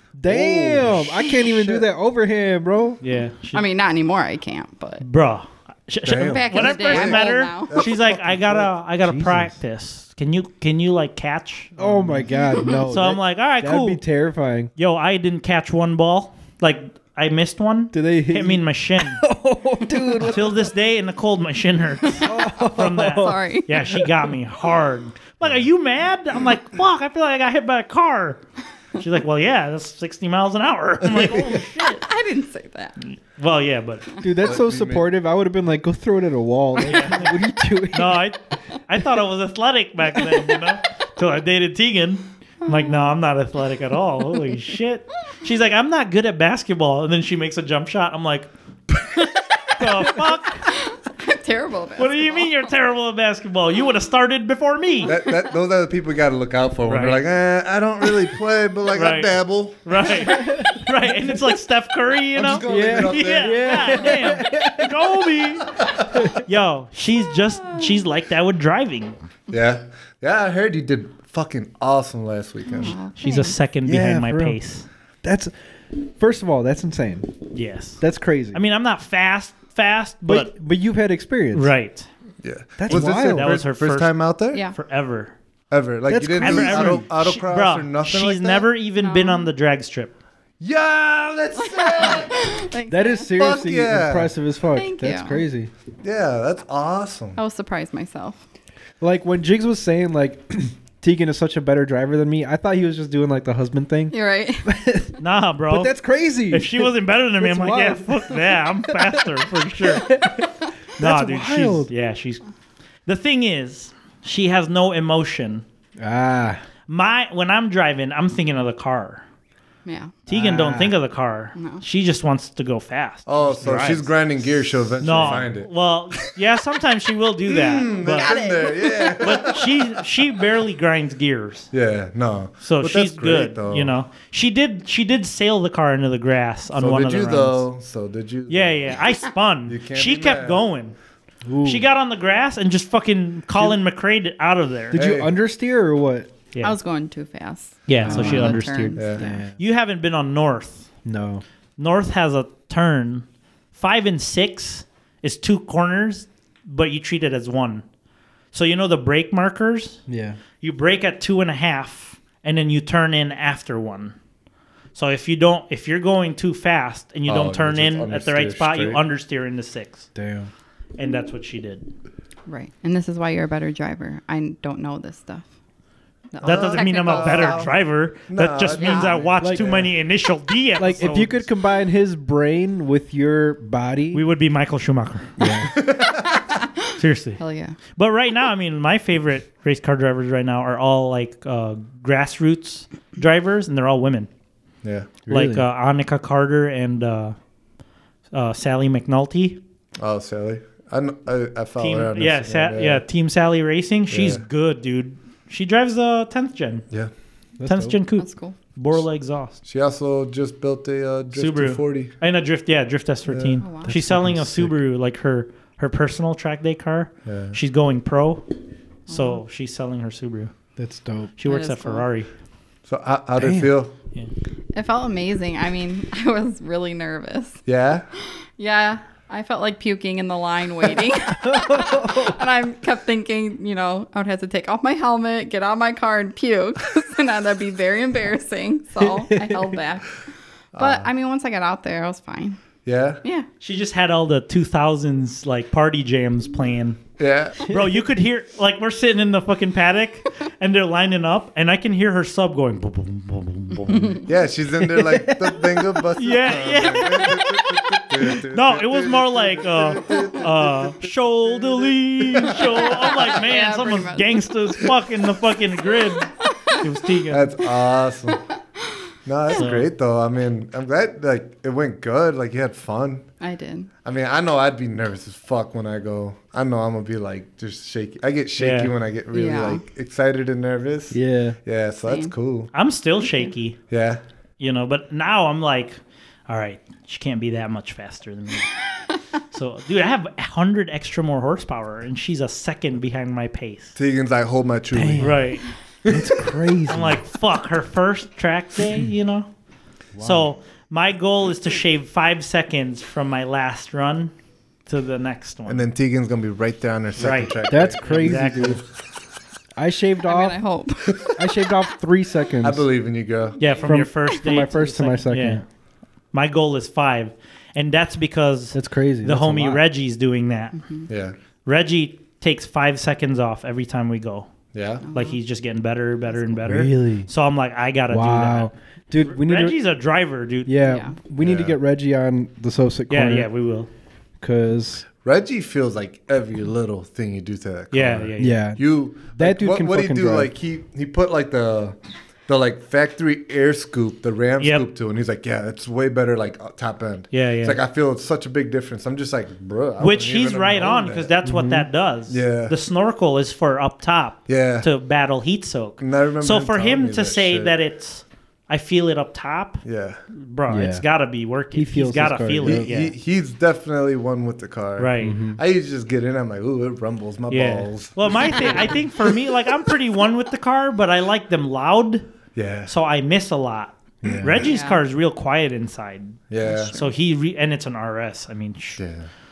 Damn. I can't even do shit. that overhand, bro. Yeah. She, I mean, not anymore. I can't, but bruh. Sh- sh- Damn. Back when in I the day, first I'm met old her, now. she's like, I gotta, I gotta Jesus. practice. Can you, can you like catch? Oh my god, no. So I'm like, all right, that'd cool. be terrifying. Yo, I didn't catch one ball. Like I missed one. Do they hit hit me you? in my shin? Oh, dude. Oh, what- Till this day, in the cold, my shin hurts from that. Sorry. Yeah, she got me hard. Like, are you mad? I'm like, fuck. I feel like I got hit by a car. She's like, well, yeah, that's 60 miles an hour. I'm like, oh, shit. I didn't say that. Mm. Well, yeah, but Dude, that's Let me so make- supportive. I would have been like, go throw it at a wall. Like, what are you doing? no, I, I thought I was athletic back then, you know, till I dated Tegan. I'm like, no, I'm not athletic at all. Holy shit. She's like, I'm not good at basketball. And then she makes a jump shot. I'm like, the fuck? I'm terrible. At What do you mean you're terrible at basketball? You would have started before me. That, that, those are the people you got to look out for when Right. they're like, eh, I don't really play, but like I Right. dabble. Right. right. And it's like Steph Curry, you I'm know? just gonna leave it Yeah. up there. Yeah. God damn. Kobe. Yo, she's just she's like that with driving. Yeah. Yeah, I heard you did fucking awesome last weekend. Mm-hmm. She's a second Yeah, behind my for real. pace. That's first of all, that's insane. Yes. That's crazy. I mean, I'm not fast, fast, but, but but you've had experience, right. Yeah. That's was This your wild. That first, was her first, first- time out there? Yeah. Forever. Ever. Like That's you didn't crazy. do Ever, auto, ever. autocross She- bruh, or nothing she's like that? never even been on the drag strip. Yeah, let's say. it. Thanks, That is man. seriously yeah. impressive as fuck. Thank that's you. crazy. yeah, that's awesome. I was surprised myself. Like when Jiggs was saying like Tegan is such a better driver than me, I thought he was just doing like the husband thing. You're right. Nah, bro. But that's crazy. if she wasn't better than me, I'm That's like, yeah, wild. fuck that. I'm faster for sure. nah, That's dude. wild. She's, yeah, she's. The thing is, she has no emotion. ah, My when I'm driving, I'm thinking of the car. Yeah. Tegan don't Ah. think of the car. She just wants to go fast. Oh, She so drives. she's grinding gear. She'll eventually no. find it. Well, yeah, sometimes she will do that, It's but, in there, yeah. but she she barely grinds gears. yeah, no. So But that's she's great, good, you know. She did she did sail the car into the grass on So one did of the you runs. though? So did you? Yeah, though. yeah. I spun. You can't she be kept mad. going. She got on the grass and just fucking Colin McRae did- out of there. did Hey. you understeer or what? yeah. I was going too fast. yeah, so she on the understeered. turns. Yeah. You haven't been on North. No. North has a turn. Five and six is two corners, but you treat it as one. So you know the brake markers? Yeah. You brake at two and a half and then you turn in after one. So if you don't if you're going too fast and you Oh, don't you turn just in at the right understeer spot, you straight. understeer into six. Damn. And that's what she did. Right. And this is why you're a better driver. I don't know this stuff. The That doesn't mean I'm a technical better stuff. driver. Oh, No, that just yeah. means I watched Like- too many initial D Like if you could combine his brain with your body, we would be Michael Schumacher. Seriously. Hell yeah. But right now, I mean, my favorite race car drivers right now are all like uh, grassroots drivers, and they're all women, Yeah. like Really? uh, Annika Carter and uh, uh, Sally McNulty. Oh, Sally. I kn- Oh, I, I follow Team, her on yeah, Instagram, Sa- yeah, Team Sally Racing. She's Yeah. good, dude. She drives a tenth gen, Yeah. That's tenth dope. gen coupe, That's cool. Borla exhaust, She also just built a uh, Drift Subaru. 240. and a drift. Yeah, drift S thirteen. Oh, wow. She's selling a Subaru, like her her personal track day car. Yeah. She's going pro, Oh, so she's selling her Subaru. That's dope. She That works is at cool. Ferrari. So how, how did it Damn. feel? It felt amazing. I mean, I was really nervous. Yeah. Yeah. I felt like puking in the line waiting. and I kept thinking, you know, I would have to take off my helmet, get out of my car, and puke. and that'd be very embarrassing. So I held back. Uh. But I mean, once I got out there, I was fine. Yeah. Yeah. She just had all the 2000s like party jams playing. Yeah. Bro, you could hear like we're sitting in the fucking paddock and they're lining up and I can hear her sub going boom boom boom boom boom. Yeah. She's in there like the bingo bus. Yeah, yeah. No, it was more like uh uh shoulder lean, shoulder. I'm like, man, Yeah, pretty someone's much. gangsters fucking the fucking grid. It was Tegan. That's awesome. No, that's So- great though. I mean, I'm glad like it went good. Like you had fun. I did. I mean, I know I'd be nervous as fuck when I go. I know I'm gonna be like just shaky. I get shaky Yeah. when I get really Yeah. like excited and nervous. Yeah. Yeah, so that's Same. cool. I'm still shaky, Yeah. you know, but now I'm like, all right, she can't be that much faster than me. So, dude, I have 100 extra more horsepower and she's a second behind my pace. Tegan's like, hold my truly. Right. That's crazy. I'm like, fuck, her first track day, you know? So my goal is to shave five seconds from my last run to the next one. And then Tegan's gonna be right there on her second Right. track. That's crazy, Exactly. dude. I shaved I Oh. mean, I off. hope. I shaved off three seconds. I believe in you, girl. yeah, from, From- your first from date my first the to my Yeah. second. My goal is five, and that's because That's crazy. the That's a homie lot. Reggie's doing that. Yeah. Reggie takes five seconds off every time we go. Yeah. Oh. Like he's just getting better, better, and better. Really? So I'm like, I gotta Wow, do dude. We that. need Reggie's a driver, dude. to. Yeah, Yeah. we need to Yeah. get Reggie on the Sosik yeah, corner. yeah. We will. Cause Reggie feels like every little thing you do to that. Car. Yeah, yeah, yeah. yeah, You That like, dude what, can what fucking he do? drive. Like he he put like the the like factory air scoop, the Ram Yep. scoop to, and he's like, yeah, it's way better like uh, top end. Yeah, yeah. It's like I feel it's such a big difference. I'm just like, bro. I wouldn't Which even he's have right known on because that's what that does. Yeah. The snorkel is for up top. Yeah. Mm, To battle heat soak. And I remember So him for telling him me to that say shit. that it's, I feel it up top, Yeah. bro. Yeah. It's gotta be working. He feels he's gotta his car, feel He, it. Yeah. he, he's definitely one with the car. right. Mm-hmm. I used to just get in. I'm like, ooh, it rumbles my Yeah. balls. Well, my thing, I think for me, like I'm pretty one with the car, but I like them loud, Yeah. so I miss a lot. Reggie's Yeah. car is real quiet inside, Yeah. so he re- and it's an RS. I mean, sh- Yeah. Mm-hmm.